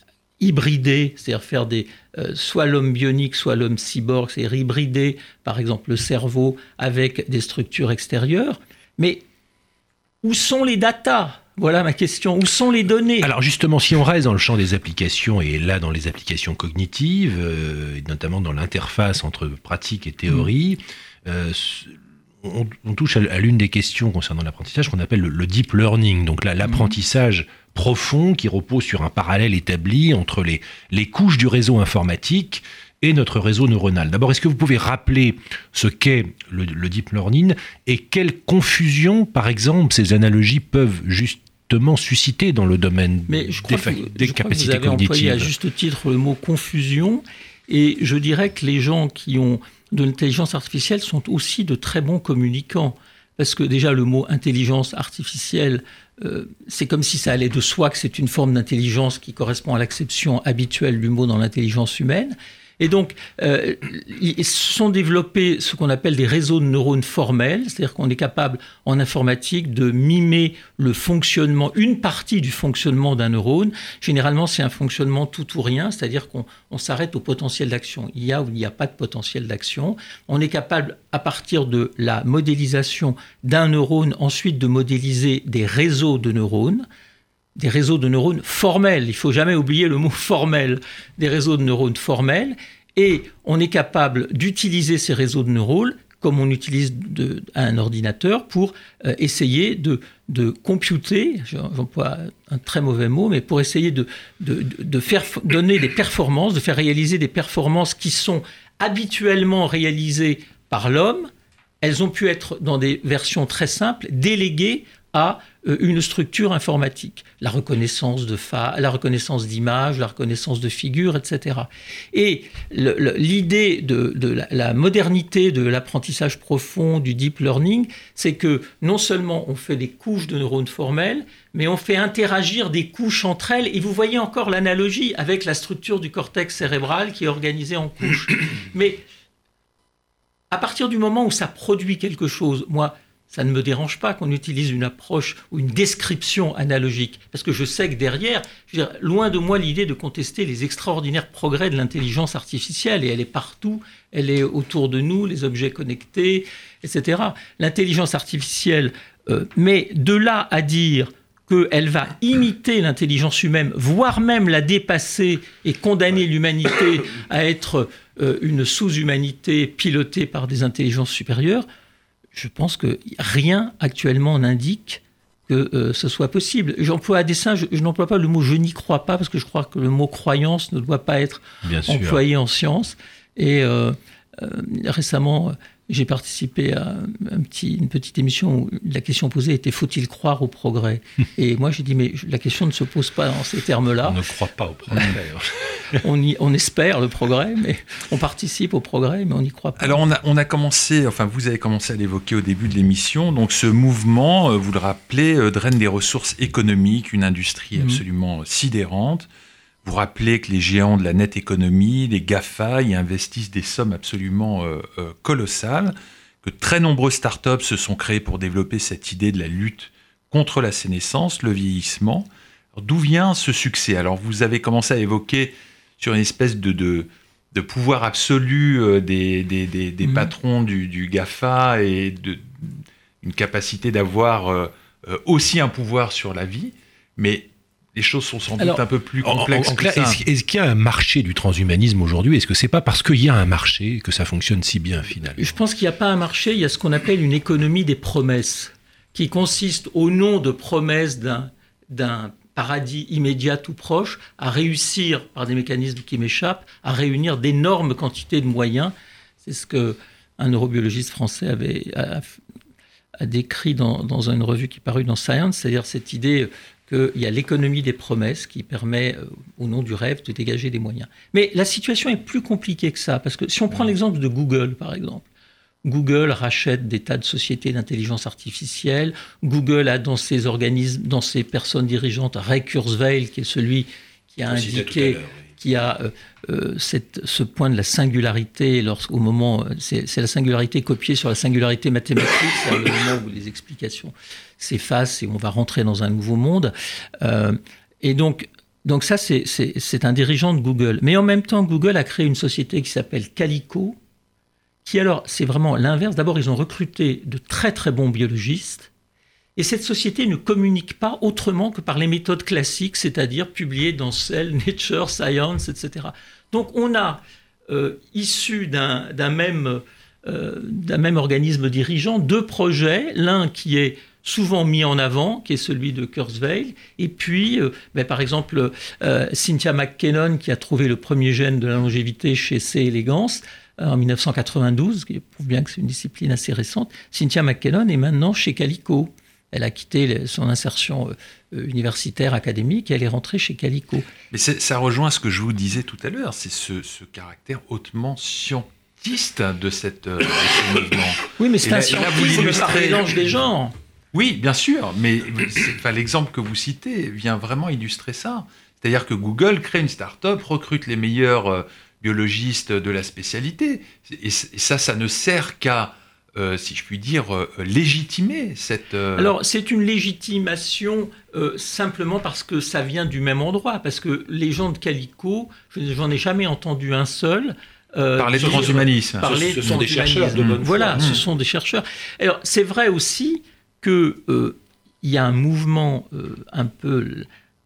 hybrider, c'est-à-dire faire des soit l'homme bionique, soit l'homme cyborg, c'est-à-dire hybrider par exemple le cerveau avec des structures extérieures. Mais où sont les datas voilà ma question. Où sont les données? Alors justement, si on reste dans le champ des applications et là dans les applications cognitives, notamment dans l'interface entre pratique et théorie, euh, on, touche à, l'une des questions concernant l'apprentissage qu'on appelle le, deep learning, donc l'apprentissage profond qui repose sur un parallèle établi entre les, les couches du réseau informatique et notre réseau neuronal. D'abord, est-ce que vous pouvez rappeler ce qu'est le, deep learning et quelle confusion, par exemple, ces analogies peuvent justement susciter dans le domaine Mais je des, des je capacités crois que vous avez employé à juste titre le mot confusion, et je dirais que les gens qui ont de l'intelligence artificielle sont aussi de très bons communicants. Parce que déjà, le mot intelligence artificielle, euh, c'est comme si ça allait de soi que c'est une forme d'intelligence qui correspond à l'acception habituelle du mot dans l'intelligence humaine. Et donc, euh, ils sont développés ce qu'on appelle des réseaux de neurones formels, c'est-à-dire qu'on est capable en informatique de mimer le fonctionnement, une partie du fonctionnement d'un neurone. Généralement, c'est un fonctionnement tout ou rien, c'est-à-dire qu'on s'arrête au potentiel d'action. Il y a ou il n'y a pas de potentiel d'action. On est capable, à partir de la modélisation d'un neurone, ensuite de modéliser des réseaux de neurones des réseaux de neurones formels. Il faut jamais oublier le mot formel. Des réseaux de neurones formels. Et on est capable d'utiliser ces réseaux de neurones comme on utilise un ordinateur pour euh, essayer de, de computer, j'emploie un très mauvais mot, mais pour essayer de, de, de, faire donner des performances, de faire réaliser des performances qui sont habituellement réalisées par l'homme. Elles ont pu être, dans des versions très simples, déléguées à euh, une structure informatique, la reconnaissance de fa la reconnaissance d'images, la reconnaissance de figures, etc. Et l'idée de, la, modernité de l'apprentissage profond, du deep learning, c'est que non seulement on fait des couches de neurones formels, mais on fait interagir des couches entre elles. Et vous voyez encore l'analogie avec la structure du cortex cérébral qui est organisée en couches. Mais à partir du moment où ça produit quelque chose, moi, ça ne me dérange pas qu'on utilise une approche ou une description analogique, parce que je sais que derrière, loin de moi l'idée de contester les extraordinaires progrès de l'intelligence artificielle, et elle est partout, elle est autour de nous, les objets connectés, etc. L'intelligence artificielle, euh, mais de là à dire qu'elle va imiter l'intelligence humaine, voire même la dépasser et condamner l'humanité à être euh, une sous-humanité pilotée par des intelligences supérieures, je pense que rien actuellement n'indique que euh, ce soit possible. J'emploie à dessein, je, n'emploie pas le mot je n'y crois pas, parce que je crois que le mot croyance ne doit pas être employé en science. Et euh, euh, récemment, j'ai participé à un petit, une petite émission où la question posée était faut-il croire au progrès Et moi j'ai dit mais la question ne se pose pas en ces termes-là. On ne croit pas au progrès. on, y, on, espère le progrès, mais on participe au progrès, mais on n'y croit pas. Alors on a, on a commencé, enfin vous avez commencé à l'évoquer au début de l'émission, donc ce mouvement, euh, vous le rappelez, euh, draine des ressources économiques, une industrie mhm. absolument sidérante. Vous rappelez que les géants de la nette économie, les GAFA, y investissent des sommes absolument euh, euh, colossales, que très nombreuses startups se sont créées pour développer cette idée de la lutte contre la sénescence, le vieillissement. D'où vient ce succès? Alors vous avez commencé à évoquer sur une espèce de, de, pouvoir absolu euh, des, des, des, mmh. patrons du, du, GAFA et de, une capacité d'avoir aussi un pouvoir sur la vie. Mais les choses sont sans doute un peu plus complexes. En, clair, est-ce, qu'il y a un marché du transhumanisme aujourd'hui? Est-ce que c'est pas parce qu'il y a un marché que ça fonctionne si bien finalement? Je pense qu'il n'y a pas un marché, il y a ce qu'on appelle une économie des promesses, qui consiste au nom de promesses d'un, d'un paradis immédiat ou proche, à réussir, par des mécanismes qui m'échappent, à réunir d'énormes quantités de moyens. C'est ce que un neurobiologiste français avait a, décrit dans, dans, une revue qui parut dans Science, c'est-à-dire cette idée qu'il y a l'économie des promesses qui permet, euh, au nom du rêve, de dégager des moyens. Mais la situation est plus compliquée que ça, parce que si on prend l'exemple de Google, par exemple, Google rachète des tas de sociétés d'intelligence artificielle. Google a dans ses organismes, dans ses personnes dirigeantes, Ray Kurzweil, qui est celui qui a indiqué qui a euh, euh, ce point de la singularité, au moment, c'est la singularité copiée sur la singularité mathématique, c'est le moment où les explications s'effacent et on va rentrer dans un nouveau monde. Euh, et donc, donc ça, c'est un dirigeant de Google. Mais en même temps, Google a créé une société qui s'appelle Calico, qui alors, c'est vraiment l'inverse. D'abord, ils ont recruté de très très bons biologistes et cette société ne communique pas autrement que par les méthodes classiques, c'est-à-dire publiées dans Cell, Nature, Science, etc. Donc on a, euh, issu d'un même, euh, même organisme dirigeant, deux projets, l'un qui est souvent mis en avant, qui est celui de Kurzweil, et puis, euh, ben, par exemple, Cynthia McKinnon, qui a trouvé le premier gène de la longévité chez C. elegans, en 1992, qui prouve bien que c'est une discipline assez récente. Cynthia McKinnon est maintenant chez Calico. Elle a quitté son insertion euh, universitaire, académique, et elle est rentrée chez Calico. Mais ça rejoint ce que je vous disais tout à l'heure, c'est ce, caractère hautement scientiste de, cette, euh, ce mouvement. Oui, mais c'est un scientisme par mélange des genres. Oui, bien sûr, mais l'exemple que vous citez vient vraiment illustrer ça. C'est-à-dire que Google crée une start-up, recrute les meilleurs euh, biologistes de la spécialité, et ça, ça ne sert qu'à euh, si je puis dire, euh, légitimer cette... Euh, Alors c'est une légitimation simplement parce que ça vient du même endroit, parce que les gens de Calico, j'en ai jamais entendu un seul. parler de transhumanisme. ce, sont des chercheurs de bonne Voilà, ce sont des chercheurs. Alors c'est vrai aussi qu'il y a un mouvement un peu